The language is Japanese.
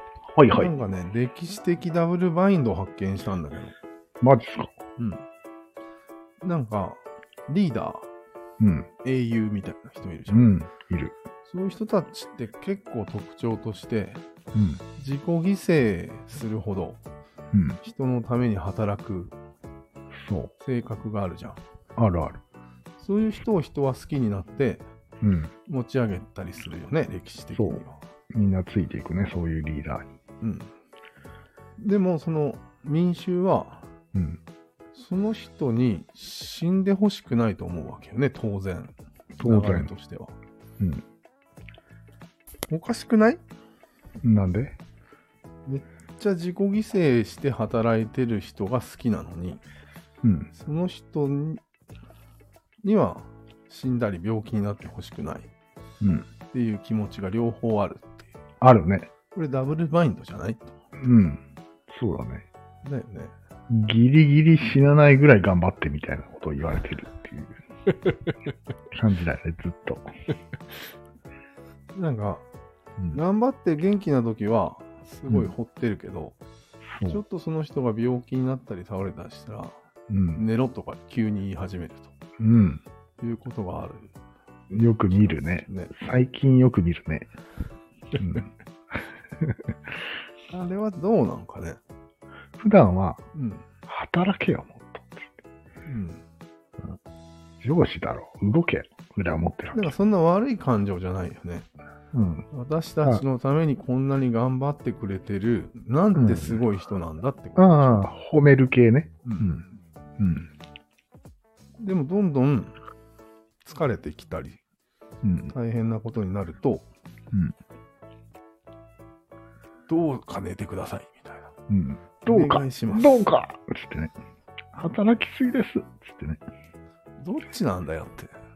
はいは。ないんかね、歴史的ダブルバインドを発見したんだけど、マジっすか。うん。なんか、リーダー、うん。英雄みたいな人いるじゃ。うんん。いる。そういう人たちって結構特徴として、うん。自己犠牲するほどうん。人のために働くそう。性格があるじゃん。あるある。そういう人を人は好きになってうん。持ち上げたりするよね、歴史的には。みんなついていくね、そういうリーダーに。うん。でも、その民衆は、うん。その人に死んでほしくないと思うわけよね、当然。当流れ然。としては。うん。おかしくないなんでじゃあ自己犠牲して働いてる人が好きなのに、うん。その人にには死んだり病気になってほしくないっうん。ていう気持ちが両方あるっていう。あるね。これダブルバインドじゃないうん。そうだね。だよね。ギリギリ死なないぐらい頑張ってみたいなことを言われてるっていう 感じだよね、ずっと。なんか、うん頑張って元気な時は、すごい掘ってるけど、ちそょうっとその人が病気になったり倒れたりしたら、うん。寝ろとか急に言い始めるうん。ということがある。よく見るね。ね。最近よく見るね。 うん、あれはどうなんかね。普段は、うん。働けよ、もっうん。と。上司だろ、動け、ぐらい思ってるわだかけ。らそんな悪い感情じゃないよね。うん。私たちのためにこんなに頑張ってくれてる、なんてすごい人なんだってことでしょああ、褒める系ね。うんうん。でもどんどん疲れてきたり、うん。大変なことになると、うんどうか寝てくださいみたいな。うん。どうおか願いしますどうかつってね。働きすぎです。つってね。どっちなんだよって